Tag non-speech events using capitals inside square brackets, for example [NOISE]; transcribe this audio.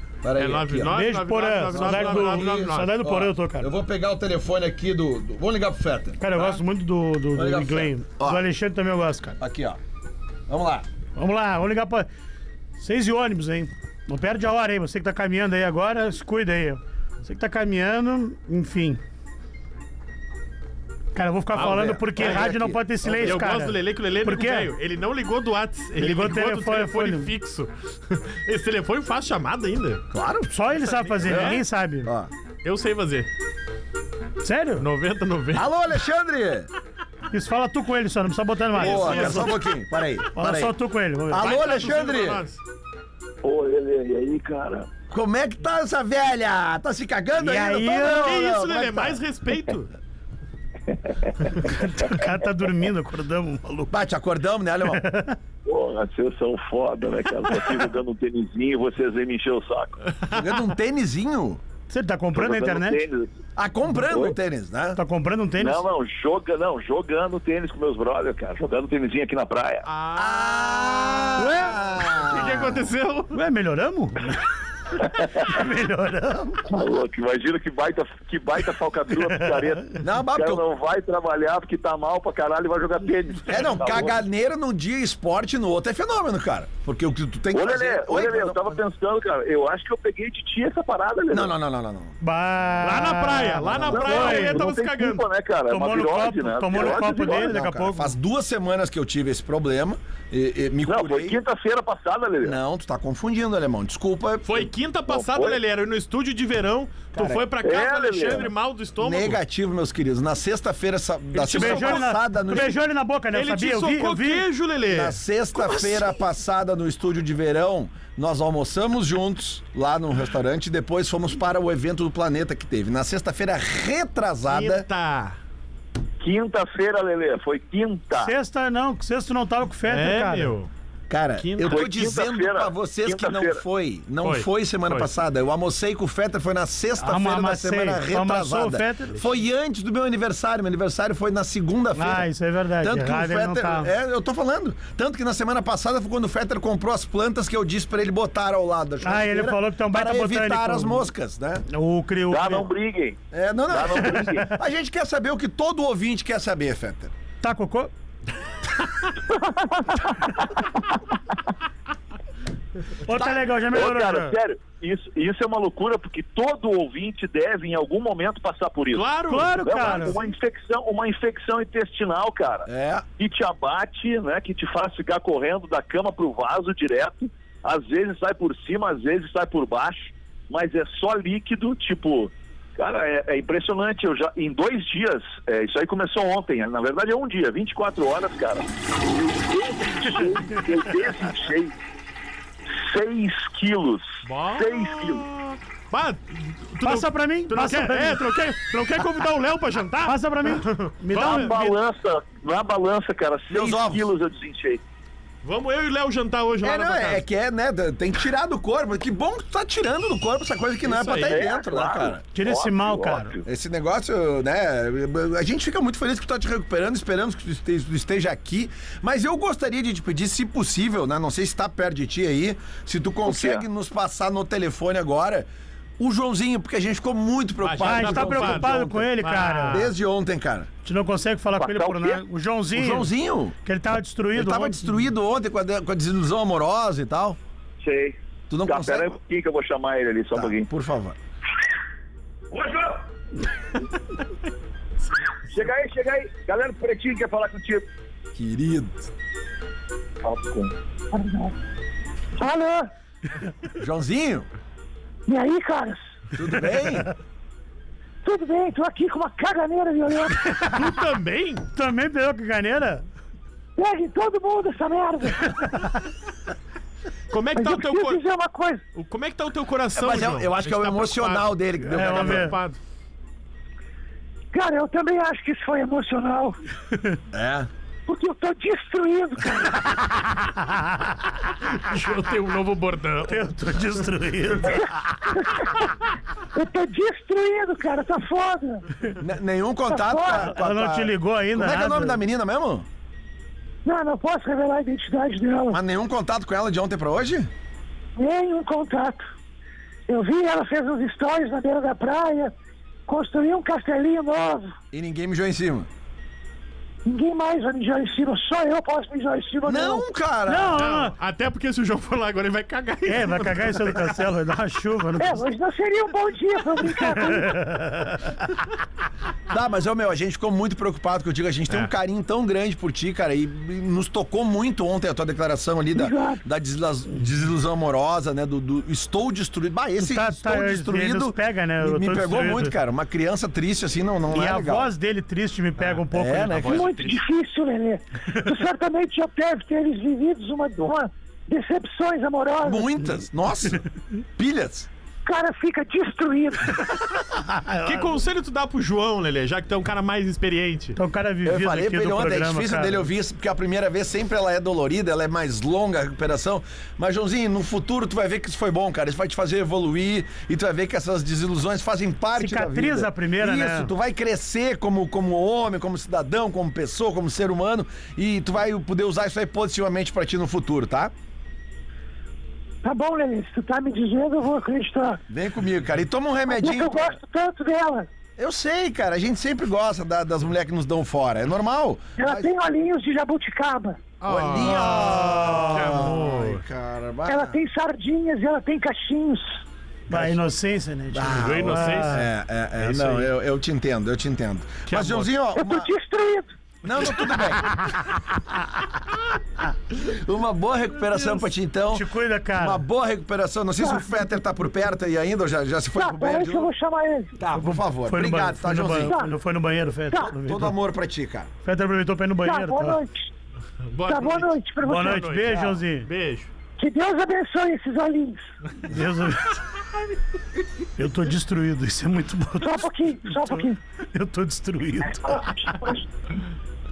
Peraí, É aqui, ó. 99. Beijo, porã. Saudade do, saudade do porã eu tô, cara. Eu vou pegar o telefone aqui do. do- Vamos ligar pro Feta. Cara, eu gosto muito do, do, do, ligar pro Fred. Glenn. Do Ó. Alexandre também eu gosto, cara. Aqui, ó. Vamos lá. Vamos lá, vamos ligar pra... Seis e ônibus, hein? Não perde a hora, hein? Você que tá caminhando aí agora, se cuida aí. Você que tá caminhando, enfim... Cara, eu vou ficar Vamos falando ver, porque vamos ver rádio não aqui. pode ter E silêncio, eu cara. gosto do Lele, que o Lele é Por amigo quê? velho. Ele não ligou do Whats, ele ligou ligou, o do telefone. telefone fixo. [LAUGHS] Esse telefone faz chamada ainda? Claro. Só ele sabe fazer, É? ninguém sabe. Ó. Eu sei fazer. Sério? 90, 90. Alô, Alexandre! Isso, fala tu com ele só, não precisa botar no ar. Boa, isso. cara, só um pouquinho. Peraí. Fala peraí. só tu com ele. vamos ver. Alô, Vai traduzindo Alexandre! pra nós. Ô, Lelê, e aí, cara? Como é que tá essa velha? Tá se cagando E ainda? aí, Tá, não, ó, Que não, isso, como é Lele? que tá? Mais respeito. O cara tá dormindo, acordamos, maluco. Bate, acordamos, né, alemão? Porra, vocês são foda, né, cara? Só fico dando um tênisinho e vocês vêm me encher o saco. Jogando um tênisinho. Você tá comprando na Jogando internet? tênis. Ah, comprando Oi? um tênis, né? Tá comprando um tênis? Não, não, joga, não, jogando tênis com meus brothers, cara. Jogando tênisinho aqui na praia. Ah! O que aconteceu? Ué, [LAUGHS] melhoramos? melhoramos? Tá louco, imagina que baita, que baita falcatrua picareta. Não, O mas cara porque eu- não vai trabalhar porque tá mal pra caralho e vai jogar tênis. É, não, Tá louco. caganeira num dia esporte no outro é fenômeno, cara. Porque o que tu tem que Ô, fazer... Lelê, ô, Oi, Lelê, eu não, tava pensando, cara, eu acho que eu peguei de ti essa parada, Lelê. Não, não, não, não, não. não. Lá Lá na praia, lá na Não, praia não, o Lele não tava se tem cagando. culpa, né, cara? É uma Tomou no virose, copo- né? tomou no Virose, copo virose. dele, né, Daqui a cara, pouco. Faz duas semanas que eu tive esse problema e, e me Não, foi curei. quinta-feira passada, Lelê. Não, tu tá confundindo, alemão. Desculpa. Foi quinta passada, foi? Lele, era no estúdio de verão. tu foi pra casa, é, Lelê. Alexandre, mal do estômago. Negativo, meus queridos. Na sexta-feira, sa- da Tu sexta beijou, ele passada, na, no tu beijou ele na boca, né? Eu Ele sabia, te eu vi, socou eu vi. queijo, Lelê. Na sexta-feira assim? passada, no estúdio de verão, nós almoçamos juntos lá no restaurante e depois fomos para o evento do planeta que teve. Na sexta-feira retrasada, Eita. Quinta-feira, Lelê, foi quinta. Sexta não, que sexta tu não tava com febre, É, cara. meu. Cara, Quinta- eu tô Foi dizendo quinta-feira. pra vocês que não Quinta-feira. foi. Não foi, Foi, semana foi. passada. Eu almocei com o Fetter, foi na sexta-feira da Amacei. semana Amassou o retrasada. Fetter. Foi antes do meu aniversário. Meu aniversário foi na segunda-feira. Ah, isso é verdade. Tanto que o Errado ele não Fetter. tava. É, eu tô falando. Tanto que na semana passada foi quando o Fetter comprou as plantas que eu disse pra ele botar ao lado da Ah, ele churrasqueira falou que tem um baita Para evitar botânico. as moscas, né? O Crio. Tá, não briguem. É, não, não. [LAUGHS] Tá, não briguem. A gente quer saber o que todo ouvinte quer saber, Fetter. Tá cocô? Ô, tá legal, já Ô, melhorou. cara, é- já. sério, isso, isso é uma loucura, porque todo ouvinte deve, em algum momento, passar por isso. Claro! Claro, É uma- cara. Uma infecção, uma infecção intestinal, cara. É. que te abate, né? Que te faz ficar correndo da cama pro vaso direto. Às vezes sai por cima, às vezes sai por baixo, mas é só líquido, tipo. Cara, é, é impressionante. Eu já, em dois dias, é, isso aí começou ontem. Na verdade é um dia, 24 horas, cara. Eu desinchei, eu desinchei 6 quilos. Bom. 6 quilos. Bah, tu Passa não- pra mim, Tu não passa quer, pra é, mim. tu não quer, tu não quer convidar o Léo pra jantar? Passa pra mim. [LAUGHS] Me dá Vamos, um... Balança, na balança, cara, Meus 6 ovos. quilos eu desinchei. Vamos eu e o Léo jantar hoje lá É, na não, tua casa. é que é, né? Tem que tirar do corpo. Que bom que tu tá tirando do corpo essa coisa que não é Isso pra aí. estar aí É, dentro, né, cara? Tira esse mal, cara. Esse negócio, né? A gente fica muito feliz que tu tá te recuperando, esperamos que tu este- tu esteja aqui. Mas eu gostaria de te pedir, se possível, né? Não sei se tá perto de ti aí, se tu consegue nos passar no telefone agora o Joãozinho, porque a gente ficou muito preocupado. Ah, a Tá gente tá preocupado preocupado com ontem. ele, cara. Ah. Desde ontem, cara. A gente não consegue falar com ele Passar por o nada. O O Joãozinho. Joãozinho, Que ele tava destruído. ele tava ontem. destruído ontem com a, de- com a desilusão amorosa e tal. Sei. Tu não tá, consegue? pera aí um pouquinho que eu vou chamar ele ali, só um Tá, pouquinho. por favor. Chega aí, chega aí. Galera do Pretinho quer falar contigo. Querido. Fala com Alô? Joãozinho, E aí, caras? tudo [LAUGHS] bem? Tudo bem? Tô aqui com uma caganeira [LAUGHS] violenta. Tu também? Também pegou com caneira? Pegue todo mundo essa merda. Como é que Mas tá eu o teu preciso cor... dizer uma coisa. o- Como é que tá o teu coração, Mas eu, João? eu acho que é o A gente tá emocional preocupado. dele que deu É, uma Tá vamos ver. preocupado. Cara, eu também acho que isso foi emocional. É. Porque eu tô [LAUGHS] destruído, cara. Eu tenho um novo bordão. [LAUGHS] Eu tô destruído. Eu tô destruído, cara. Tá foda. Ne- Nenhum contato com a, com a- Ela não te ligou Como ainda, é que é o nada. nome da menina mesmo? Não, não posso revelar a identidade dela. Mas nenhum contato com ela de ontem pra hoje? Nenhum contato. Eu vi, ela fez uns stories na beira da praia. Construiu um castelinho novo. E ninguém mijou em cima. Ninguém mais vai mijar em cima. Só eu posso mijar em cima. Não, cara! Não, não, Não, não. até porque se o João for lá agora, ele vai cagar. É, vai cagar em cima do Castelo, vai dar uma chuva. No... É, hoje não seria um bom dia pra eu brincar com isso. Tá, mas, ô meu, a gente ficou muito preocupado que eu digo, a É. gente tem um carinho tão grande por ti, cara, e, e nos tocou muito ontem a tua declaração ali da, Obrigado. da desila- desilusão amorosa, né? Do, do estou destruído. Bah, esse Tá- tá, estou às destruído. vezes pega, né? me- Eu Me, tô pegou destruído. muito, cara. Uma criança triste, assim, não, não E é a legal. voz dele triste me pega um pouco. É, né, cara? Muito difícil, Lelê. Tu certamente já deve ter vivido uma, uma decepções amorosas. Muitas. [LAUGHS] Nossa. Pilhas. O cara fica destruído. Que conselho tu dá pro João, Lelê, já que tu é um cara mais experiente? Então o cara Eu vivido falei aqui pra ele do ontem, programa, é difícil cara. dele ouvir isso, porque a primeira vez sempre ela é dolorida, ela é mais longa a recuperação. Mas, Joãozinho, no futuro tu vai ver que isso foi bom, cara. Isso vai te fazer evoluir e tu vai ver que essas desilusões fazem parte da vida. Cicatriza a primeira, isso, né? tu vai crescer como, como homem, como cidadão, como pessoa, como ser humano. E tu vai poder usar isso aí positivamente pra ti no futuro, tá? Tá bom, Lelê, se tu tá me dizendo, eu vou acreditar. Vem comigo, cara. E toma um Porque remedinho. eu gosto tanto dela. Eu sei, cara. A gente sempre gosta da- das mulheres que nos dão fora. É normal. Ela Mas- tem olhinhos de jabuticaba. Ah, Olhinho. Que amor. Ai, cara. vai- Ela tem sardinhas e ela tem cachinhos. Da inocência, né? tio? Deu inocência. Ah, É, é, é. não, eu, eu te entendo, eu te entendo. Mas, amor. Joãozinho, ó. Eu tô uma- destruído. Não, não, tudo bem. [LAUGHS] uma boa recuperação pra ti, então. Te cuida, cara. Uma boa recuperação. Não sei se o Fetter tá por perto aí ainda, ou já, já se foi Tá, pro peraí banheiro. que eu vou chamar ele. Tá, por favor. Foi no Obrigado, banheiro, tá, foi no Joãozinho? banheiro, Não foi no banheiro, Fetter. Tá. Aproveitou. Todo amor pra ti, cara. Fetter aproveitou pra ir no Tá, banheiro. boa tá? noite. Tá, boa noite pra Boa você. noite, beijo, Joãozinho. Beijo. Que Deus abençoe esses olhinhos. Deus o- Eu tô destruído, isso é muito bom. Só um pouquinho, só um pouquinho. Eu tô destruído.